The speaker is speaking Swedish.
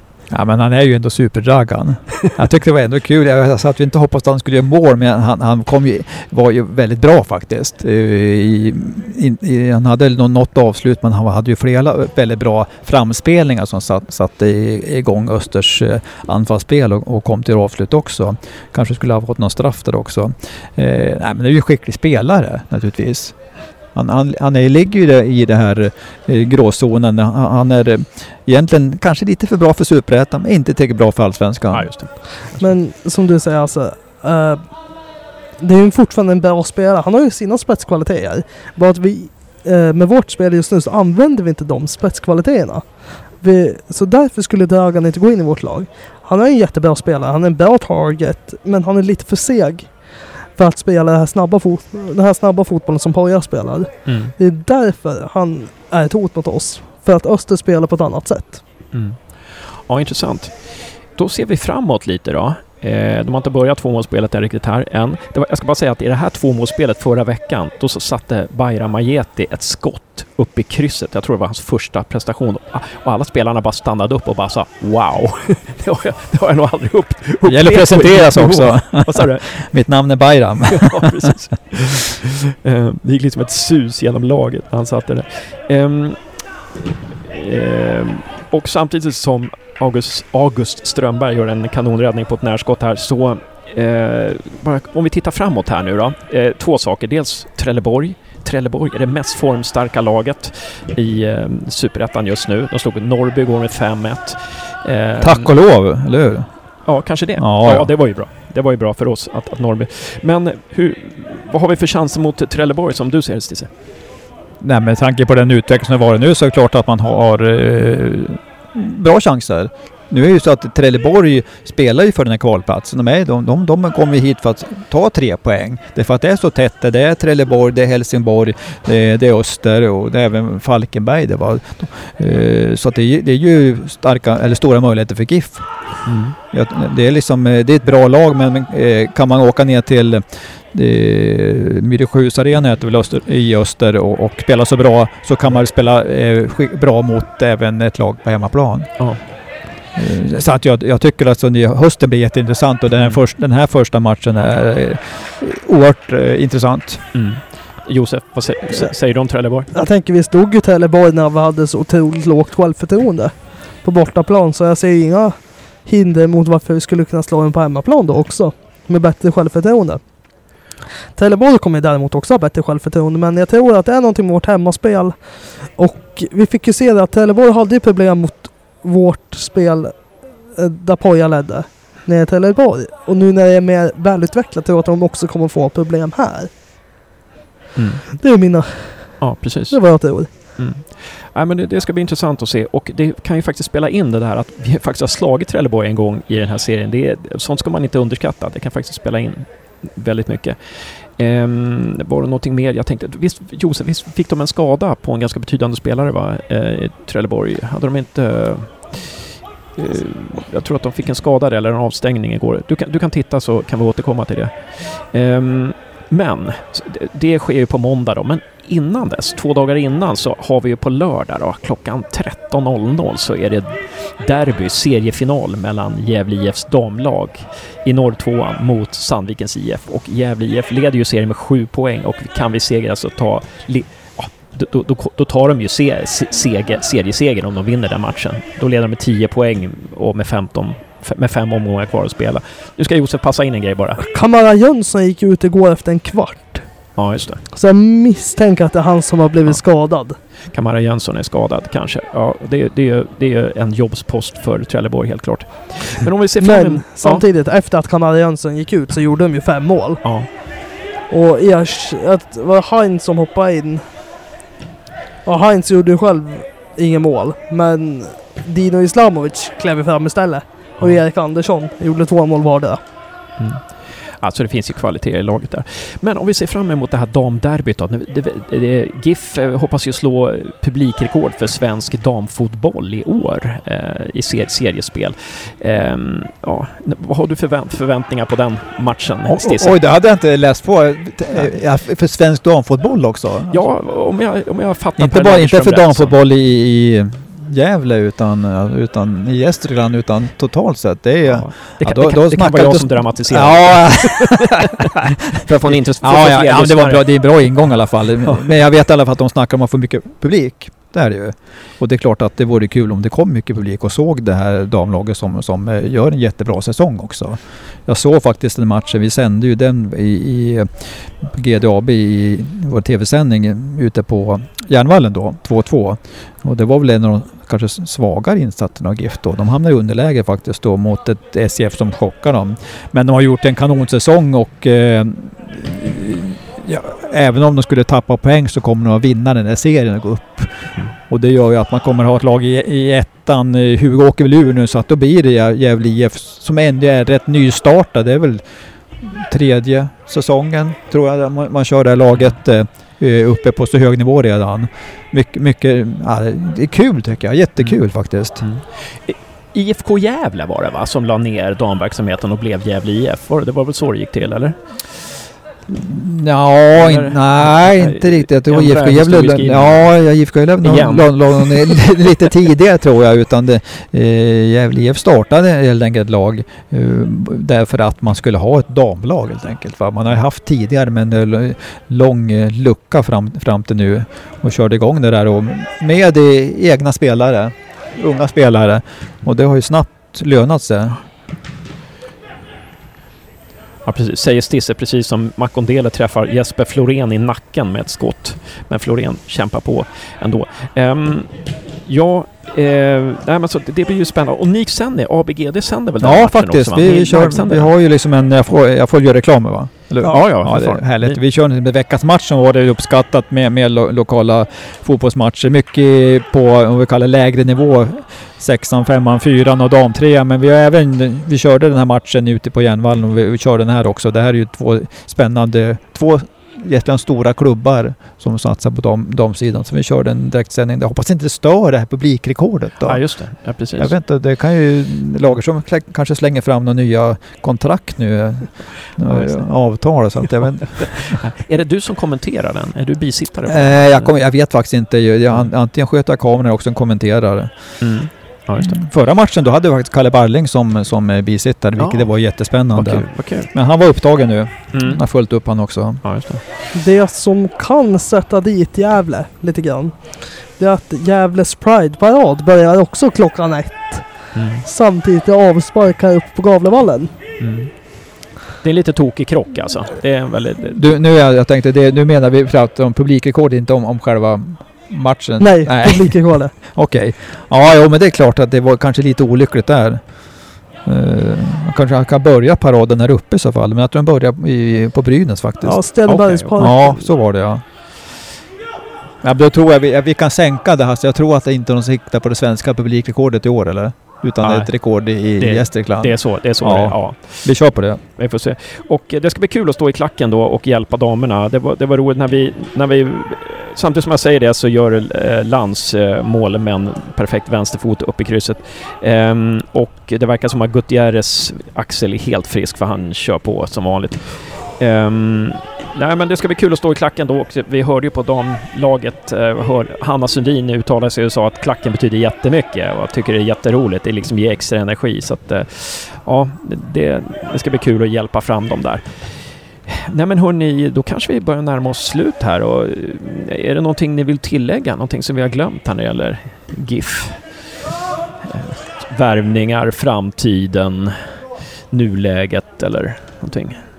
Ja men han är ju ändå superdragan. Jag tyckte det var ändå kul. Jag sa att vi inte hoppades att han skulle göra mål men han, han kom ju, var ju väldigt bra faktiskt. Eh, I, i, i, han hade nog något avslut men han hade ju flera väldigt bra framspelningar som satte satt igång Östers eh, anfallsspel och, och kom till avslut också. Kanske skulle ha fått någon straff där också. Eh, nej men det är ju en skicklig spelare naturligtvis. Han, han, han är, ligger ju i det här eh, gråzonen. Han, han är eh, egentligen kanske lite för bra för Superettan, men inte tillräckligt bra för Allsvenskan. Ja, just det. Men som du säger alltså, eh, det är ju fortfarande en bra spelare. Han har ju sina spetskvaliteter. Bara att vi eh, med vårt spel just nu så använder vi inte de spetskvaliteterna. Vi, så därför skulle Dragan inte gå in i vårt lag. Han är en jättebra spelare, han är en bra target, men han är lite för seg för att spela den här snabba, fot- den här snabba fotbollen som Poja spelar. Mm. Det är därför han är ett hot mot oss. För att Öster spelar på ett annat sätt. Mm. Ja, intressant. Då ser vi framåt lite då. Eh, de har inte börjat tvåmålsspelet riktigt här än. Var, jag ska bara säga att i det här tvåmålsspelet förra veckan, då så satte Bayram Ajeti ett skott upp i krysset. Jag tror det var hans första prestation. Och alla spelarna bara stannade upp och bara sa ”Wow!” det, har jag, det har jag nog aldrig upp, Det gäller att upplevt presenteras riktigt också. Vad sa du? Mitt namn är Bayram. ja, precis. Eh, det gick liksom ett sus genom laget när han satte det. Ehm, ehm, och samtidigt som August, August Strömberg gör en kanonräddning på ett närskott här så Eh, bara, om vi tittar framåt här nu då. Eh, två saker. Dels Trelleborg. Trelleborg är det mest formstarka laget i eh, Superettan just nu. De slog Norrby igår med 5-1. Eh, Tack och lov, eller hur? Ja, kanske det. Ja, Ja, det var ju bra. Det var ju bra för oss att, att Norrby... Men hur, vad har vi för chanser mot Trelleborg som du ser det, Stisse? Nej, med tanke på den utveckling som varit nu så är det klart att man har eh, bra chanser. Nu är det ju så att Trelleborg spelar ju för den här kvalplatsen. De, är, de, de, de kommer hit för att ta tre poäng. Det är för att det är så tätt. Det är Trelleborg, det är Helsingborg, det är, det är Öster och det är även Falkenberg. Det var, eh, så att det, är- det är ju starka, eller stora möjligheter för GIF. Ja, det är liksom, det är ett bra lag men eh, kan man åka ner till Myresjös arena heter väl Öster, i Öster och, och spela så bra så kan man spela eh, bra mot även ett lag på hemmaplan. Ja. Eh, Så att jag, jag tycker att så ni- hösten blir jätteintressant och den här, först, den här första matchen är eh, oerhört eh, intressant. Mm. Josef, vad sä- sä- säger du om Trelleborg? Jag tänker vi stod ju Trelleborg när vi hade så otroligt lågt självförtroende på bortaplan. Så jag ser inga hinder mot varför vi skulle kunna slå en på hemmaplan då också. Med bättre självförtroende. Trelleborg kommer däremot också ha bättre självförtroende. Men jag tror att det är någonting med vårt hemmaspel. Och vi fick ju se det att Trelleborg hade ju problem mot vårt spel eh, där Poja ledde. Nere i Trelleborg. Och nu när det är mer välutvecklat tror jag att de också kommer få problem här. Mm. Det är mina... Ja, precis. Det vad jag tror. Mm. Nej, men det, det ska bli intressant att se och det kan ju faktiskt spela in det där att vi faktiskt har slagit Trelleborg en gång i den här serien. Det är, sånt ska man inte underskatta. Det kan faktiskt spela in väldigt mycket. Um, var det någonting mer? Jag tänkte, visst, Josef, visst fick de en skada på en ganska betydande spelare va? Eh, I Trelleborg? Hade de inte... Uh, jag tror att de fick en skada där, eller en avstängning igår. Du kan, du kan titta så kan vi återkomma till det. Um, men det, sker ju på måndag då. Men innan dess, två dagar innan, så har vi ju på lördag då, klockan 13.00 så är det derby, seriefinal mellan Gävle IFs damlag i norrtvåan mot Sandvikens IF. Och Gävle IF leder ju serien med sju poäng och kan vi segra så alltså ta... då, då, då tar de ju se, se, seger, seriesegern om de vinner den matchen. Då leder de med 10 poäng och med 15 med fem omgångar kvar att spela. Nu ska Josef passa in en grej bara. Kamara Jönsson gick ut igår efter en kvart. Ja, just det. Så jag misstänker att det är han som har blivit skadad. Kamara Jönsson är skadad kanske. Ja, det, det, är- det är en jobbspost för Trelleborg helt klart. Men om vi ser fram Men samtidigt, efter att Kamara Jönsson gick ut så gjorde de ju fem mål. Ja. Och Ers, att det var Heinz som hoppade in. Och Heinz gjorde ju själv inget mål. Men Dino Islamovic klev ju fram istället. Och Ja. Erik Andersson gjorde två mål vardera. Mm. Alltså det finns ju kvalitet i laget där. Men om vi ser fram emot det här damderbyt då. GIF eh, hoppas ju slå publikrekord för svensk damfotboll i år eh, i ser, seriespel. Ehm, ja, vad har du för förvänt- förväntningar på den matchen, O- Stisse? Oj, det hade jag inte läst på. Eh, ja, För svensk damfotboll också? Ja, om jag, om jag fattar Inte bara inte för damfotboll i, i Gävle utan, utan i Gästrikland utan totalt sett. Det är... Ja, det kan, Ja, då- det kan, då det kan vara jag som dramatiserar. Ja, för att få en intress- för att ja, ja, ja det var lyssnare. bra. Det är en bra ingång i alla fall. Men jag vet i alla fall att de snackar om att få mycket publik. Det är det ju. Och det är klart att det vore kul om det kom mycket publik och såg det här damlaget som, som eh, gör en jättebra säsong också. Jag såg faktiskt den matchen, vi sände ju den i, i GDAB i vår tv-sändning ute på Järnvallen då, 2-2. Och det var väl en av de kanske svagare insatsen av GIF då. De hamnar i underläge faktiskt då mot ett SCF som chockar dem. Men de har gjort en kanonsäsong och eh, ja, även om de skulle tappa poäng så kommer de att vinna den här serien och gå upp. Och det gör ju att man kommer att ha ett lag i, i ettan. Hugo åker väl ur nu så att då blir det Gävle IF som ändå är rätt nystartad. Det är väl tredje säsongen tror jag man, man kör det här laget eh, uppe på så hög nivå redan. Mycket, mycket ja, det är kul tycker jag. Jättekul Mm. faktiskt. IFK Gävle var det va, som la ner damverksamheten och blev Gävle IF? Det var väl så det gick till eller? Ja, in, nej inte riktigt. Det var IFK Gävle. Ja, IFK Gävle lite tidigare tror jag. Utan det, eh, Gävle IF startade helt enkelt lag eh, därför att man skulle ha ett damlag helt enkelt. Va? Man har haft tidigare men det är lång eh, lucka fram, fram till nu och körde igång det där och med eh, egna spelare, unga spelare. Och det har ju snabbt lönat sig. Ja, precis. Säger Stisse precis som Makondele träffar Jesper Florén i nacken med ett skott. Men Florén kämpar på ändå. Um, ja, eh, nej, men så det blir ju spännande. Och Nik sänder, ABG, det sänder väl den Ja, faktiskt. Också, vi, kör, vi har ju liksom en... Jag får, jag får göra reklam va? Eller? Ja, ja, ja det härligt. Vi kör med veckans match som var det uppskattat med, med lo, lokala fotbollsmatcher. Mycket på, om vi kallar lägre nivå. Sexan, femman, fyran och damtrean. Men vi har även... Vi körde den här matchen ute på Järnvallen och vi, vi kör den här också. Det här är ju två spännande... Två jättebra stora klubbar som satsar på dam, damsidan. Så vi körde en direktsändning. Jag hoppas inte det stör det här publikrekordet då. Ja, just det. Ja, precis. Jag vet inte, det kan ju... Lagersson klä- kanske slänger fram några nya kontrakt nu. Ja, just det. avtal så att jag vet. Är det du som kommenterar den? Är du bisittare? Eh, jag, kommer, jag vet faktiskt inte. Jag, an- antingen sköter jag kameran eller också en kommenterare. Mm. Ja, just det. Förra matchen då hade vi faktiskt Kalle Barling som, som bisittare, vilket Ja. det var jättespännande. Vad kul. Vad kul. Men han var upptagen nu. Mm. Jag har följt upp han också. Ja, just det. Det som kan sätta dit Gävle lite grann. Det är att Gävles Pride-parad börjar också klockan ett. Mm. Samtidigt är avspark här uppe på Gavlevallen. Mm. Det är lite tokig krock alltså. Det är en väldigt... Du, nu, jag, jag tänkte, det, nu menar vi för att om publikrekord, inte om, om själva matchen? Nej, publikrekordet. Okej. Ja, jo, men det är klart att det var kanske lite olyckligt där. Uh, man kanske kan börja paraden här uppe i så fall. Men jag tror den börjar i, på Brynäs faktiskt. Ja, Stenbergsparken. Ja, så var det ja. Ja, då tror jag vi, vi kan sänka det här. Så jag tror att det inte är de siktar på det svenska publikrekordet i år eller? Utan det är Nej. ett rekord i Det- Gästrikland. Det är så det är. Så Ja. det. Ja. Vi kör på det. Vi får se. Och eh, det ska bli kul att stå i klacken då och hjälpa damerna. Det var, det var roligt när vi, när vi... Samtidigt som jag säger det så gör eh, Lans eh, en perfekt vänsterfot upp i krysset. Ehm, och det verkar som att Gutierrez axel är helt frisk för han kör på som vanligt. Ehm, nej men det ska bli kul att stå i klacken då också. vi hörde ju på damlaget, eh, hör, Hanna Sundin uttalade sig och sa att klacken betyder jättemycket och jag tycker det är jätteroligt. Det liksom ger extra energi så att eh, ja, det, det ska bli kul att hjälpa fram dem där. Nej men hörni, då kanske vi börjar närma oss slut här och eh, är det någonting ni vill tillägga? Någonting som vi har glömt här när det gäller GIF? Eh, värvningar, framtiden, nuläget eller någonting?